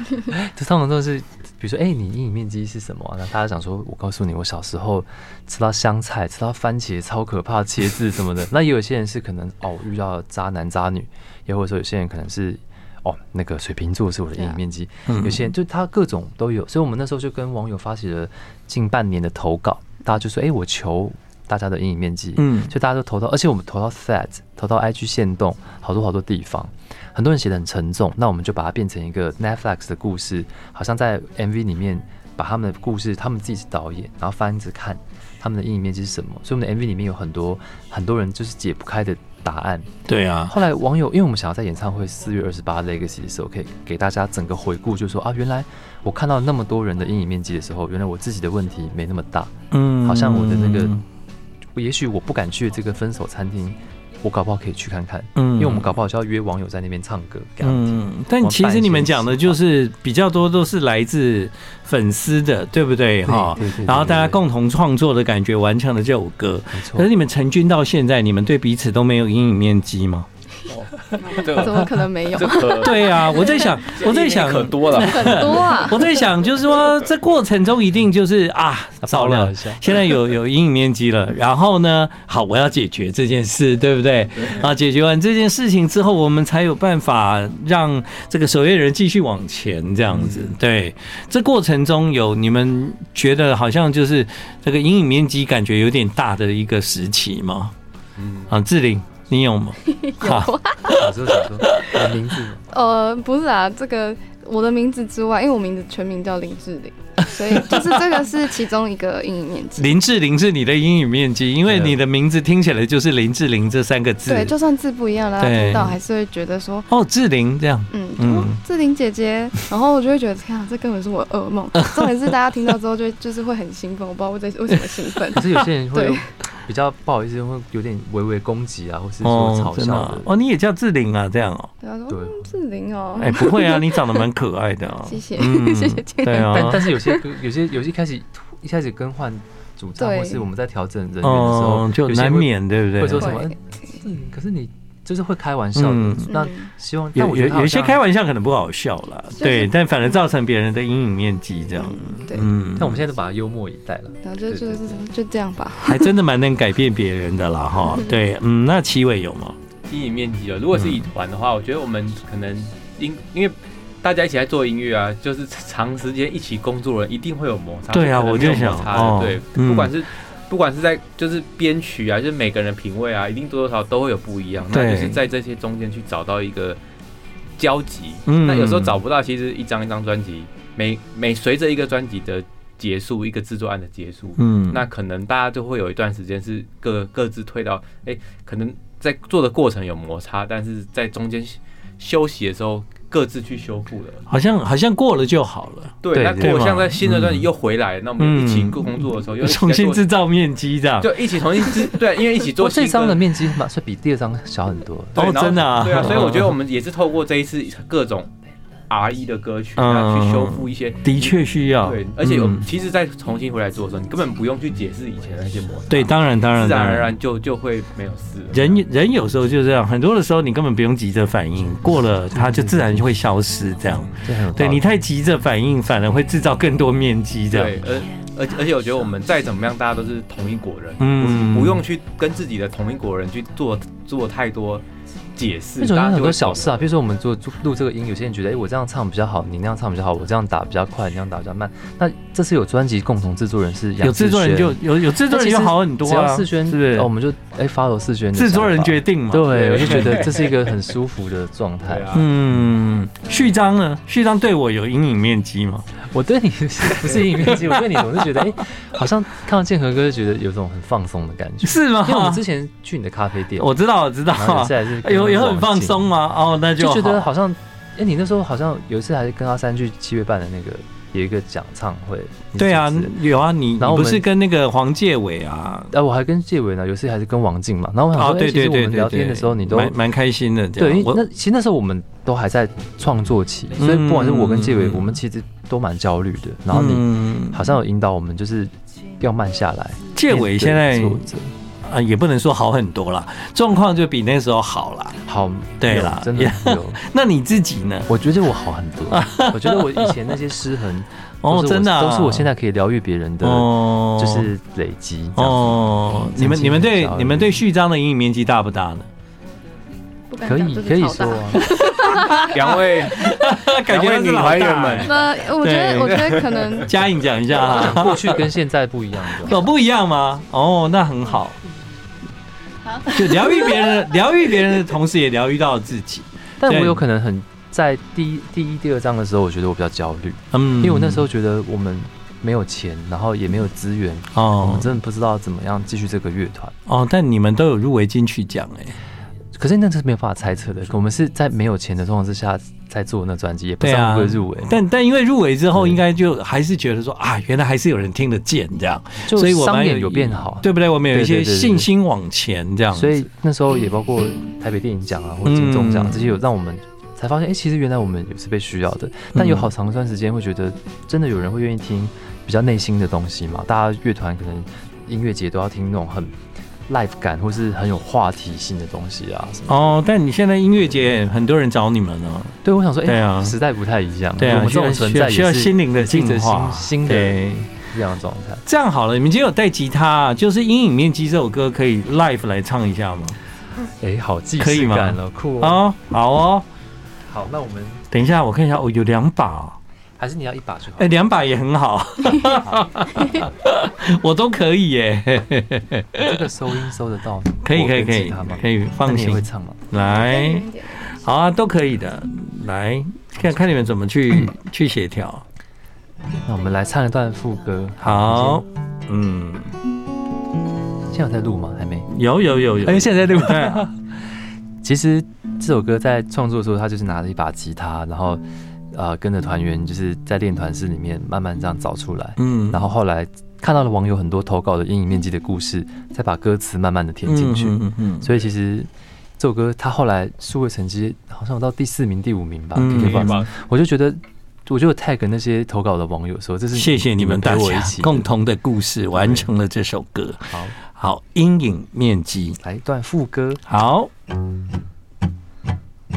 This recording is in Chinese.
哎，这通常都是，比如说，哎、你阴影面积是什么、啊？那大家想说，我告诉你，我小时候吃到香菜，吃到番茄，超可怕，茄子什么的。那也有些人是可能哦，遇到渣男渣女，也或者说有些人可能是。哦，那个水瓶座是我的阴影面积，有些人就他各种都有，所以我们那时候就跟网友发起了近半年的投稿，大家就说，哎、我求大家的阴影面积，嗯所以大家都投到，而且我们投到 Thread，投到 IG 线动，好多好多地方，很多人写的很沉重，那我们就把它变成一个 Netflix 的故事，好像在 MV 里面把他们的故事，他们自己是导演，然后翻着看他们的阴影面积是什么，所以我们的 MV 里面有很多很多人就是解不开的答案。对啊，后来网友，因为我们想要在演唱会四月二十八 Legacy 的时候，可以给大家整个回顾，就说啊，原来我看到那么多人的阴影面积的时候，原来我自己的问题没那么大，嗯好像我的那个，也许我不敢去这个分手餐厅，我搞不好可以去看看，嗯因为我们搞不好就要约网友在那边唱歌给他们听。嗯，但其实你们讲的就是比较多都是来自粉丝的，对不对？哈对对对，然后大家对对共同创作的感觉完成了这首歌。没可错是，你们成军到现在，你们对彼此都没有阴影面积吗？这 怎么可能 没有这？可对啊，我在想，我在想，可 多了。很多啊，我在想，就是说这过程中一定就是啊，糟爆料了一下，现在 有有阴影面积了。然后呢，好，我要解决这件事，对不对？啊，解决完这件事情之后，我们才有办法让这个守夜人继续往前，这样子。嗯对，这过程中有你们觉得好像就是这个阴影面积感觉有点大的一个时期吗？嗯啊，志玲，你有吗？好，小时候想说，我的名字呃，不是啊，这个我的名字之外，因为我名字全名叫林志玲，所以就是这个是其中一个阴影面积。林志玲是你的阴影面积，因为对啊你的名字听起来就是林志玲这三个字。对，就算字不一样，大家对听到还是会觉得说，哦，志玲这样，嗯，嗯哦志玲姐姐，然后我就会觉得，天啊，这根本是我的噩梦。重点是大家听到之后就就是会很兴奋，我不知道为这为什么兴奋可。是有些人会对有比较不好意思，会有点微微攻击啊，或是说嘲真的笑啊的。哦，你也叫志玲啊，这样哦，对啊，说对嗯志玲哦，哎，不 会啊，你长得蛮可爱的啊，谢谢嗯谢谢建议对啊但，但是有些有些有些开始一开始更换主唱，对或是我们在调整人员的时候哦，，就有些人难会免对不对？会说会什么？嗯，可是你就是会开玩笑的嗯。那嗯希望，但有我觉有得他好有一些像开，玩笑可能不好笑啦，是对，但反而造成别人的阴影面积这样，对，嗯，但我们现在都把它幽默以待了。然后就就对是就这样吧。还真的蛮能改变别人的 啦哈，对，嗯，那七尾有吗？阴影面积哦。如果是嗯以团的话，我觉得我们可能因因为大家一起来做音乐啊，就是长时间一起工作的人一定会有摩擦。对啊可能我就没有想摩擦的哦对，嗯不管是。不管是在就是编曲啊，就是每个人品味啊，一定多多少少都会有不一样。那对就是在这些中间去找到一个交集。嗯那有时候找不到，其实一张一张专辑，每每随着一个专辑的结束，一个制作案的结束，嗯那可能大家就会有一段时间是各各自退到，哎、可能在做的过程有摩擦，但是在中间休休息的时候各自去修复了。好像好像过了就好了，对，对那对我嘛嗯像在新的专辑又回来，那我们一起工作的时候又一起在做重新哦制造面积这样，就一起重新制， 对，因为一起我做这新张的歌。面积嘛，是比第二张小很多。对哦然后真的啊对啊，所以我觉得我们也是透过这一次各种 R E 的歌曲，嗯那去修复一些，的确需要。对，而且有嗯其实再重新回来做的时候，你根本不用去解释以前那些摩擦，对，当然当然自然当而然就就会没有事了。人人有时候就这样，很多的时候你根本不用急着反应，过了它就自然就会消失。这样，这很有对道理你太急着反应，反而会制造更多面积。这样，对，而而而且我觉得我们再怎么样，大家都是同一国人，嗯不不用去跟自己的同一国人去做做太多解释，那种大有家很就会多小事啊，懂比如说我们做做录这个音，有些人觉得，哎、我这样唱比较好，你那样唱比较好，我这样打比较快，你那样打比较慢。那这次有专辑共同制作人是杨有制作人世轩就有有制作人就好很多只要啊，世轩是不是哦我们就哎、发 follow 世轩的制作人想法决定嘛。对，我就觉得这是一个很舒服的状态 对。啊，嗯，序章呢？序章对我有阴影面积 吗？我对你不是影面积，我对你总是觉得，哎、好像看到建和哥就觉得有种很放松的感 觉。是吗因为我们之前去你的咖啡店，我知道，我知道哎然后有，次还是 跟有有很王放静松吗？哦，那就好觉得好像，哎、你那时候好像有一次还是跟阿三去七月半的那个有一个讲唱会，你是对啊主持人，有啊，你然你后不我们是跟那个黄介伟啊？哎、我还跟介伟呢，有一次还是跟王静嘛，然后我想哦，说，哎对对其实我对们对，聊天的对时候你都。蛮蛮开心的，这对，样嗯因为那其实那时候我们都还在创作期，所以不管是我跟介伟，我们其实都蛮焦虑的。然后你嗯好像有引导我们，就是要慢下来。介伟现在面对挫折啊，也不能说好很多啦，状况就比那时候好啦。好，对有啦真的有。那你自己呢？我觉得我好很 多，我觉得我以前那些失衡，哦都是我真的啊都是我现在可以疗愈别人的哦就是累积这样子。哦，你曾们经你们很对焦虑你们对序章的阴影面积大不大呢？不敢可讲以这可是以超说大。啊，两位感觉两位是女老团大员们欸。那我觉对得，我觉得可 能嘉颖讲一下 啊，过去跟现在不一 样的。有不一样吗？哦，那很好。就疗愈别人，疗愈别人的同时，也疗愈到自己。但对我有可能很在第一、第一、第二章的时候，我觉得我比较焦虑，嗯，因为我那时候觉得我们没有钱，然后也没有资源，我哦们真的不知道怎么样继续这个乐团。哦，但你们都有入围金曲奖哎、可是那是没有办法猜测嗯的，我们是在没有钱的状况之下在做那专辑，也不知对道啊，会不会入围。但但因为入围之后，对应该就还是觉得说啊，原来还是有人听得见这样，就所以我商们演有变好，对不对？我们有一对对些对对对信心往前这样子。所以那时候也包括台北电影奖啊，或者金钟奖嗯这些，有让我们才发现，哎、其实原来我们也是被需要的。嗯但有好长一段时间会觉得，真的有人会愿意听比较内心的东西嘛？大家乐团可能音乐节都要听那种很 live 感，或是很有话题性的东西啊什么。哦，但你现在音乐节很多人找你们呢，对，我想说，哎、对啊时代不太一样，对啊，我们这种需要存在需要需要也是心灵的记净得化，新新的对不一样的状态。这样好了，你们今天有带吉他、就是《阴影面积》这首歌可以 live 来唱一下吗？哎、好即可以视吗感了，酷啊、哦。好哦，好，那我们等一下我看一下，哦，有两把、哦，还是你要一把就好。哎、两把也很 好，我都可以耶，这个收音收得到吗？可以可以可以他吗？可以那放你也心会，唱吗？来，好啊，都可以的，来看看你们怎么去去协调，那我们来唱一段副歌。好，嗯，现在有在录吗？还没。有有有有，哎，现在在录。对 啊其实这首歌在创作的时候，他就是拿着一把吉他，然后呃跟着团员就是在练团室里面慢慢这样找出来。嗯，然后后来看到了网友很多投稿的阴影面积的故事，再把歌词慢慢的填进去。嗯嗯嗯嗯所以其实这首歌它后来数位成绩好像有到第四名、第五名吧，嗯 KK 可以 Box 我就觉得，我就有 tag 那些投稿的网友说，这是谢谢你们大陪我一家起的共同的故事，完成了这首歌。好，好，阴影面积。来一段副歌。好，阴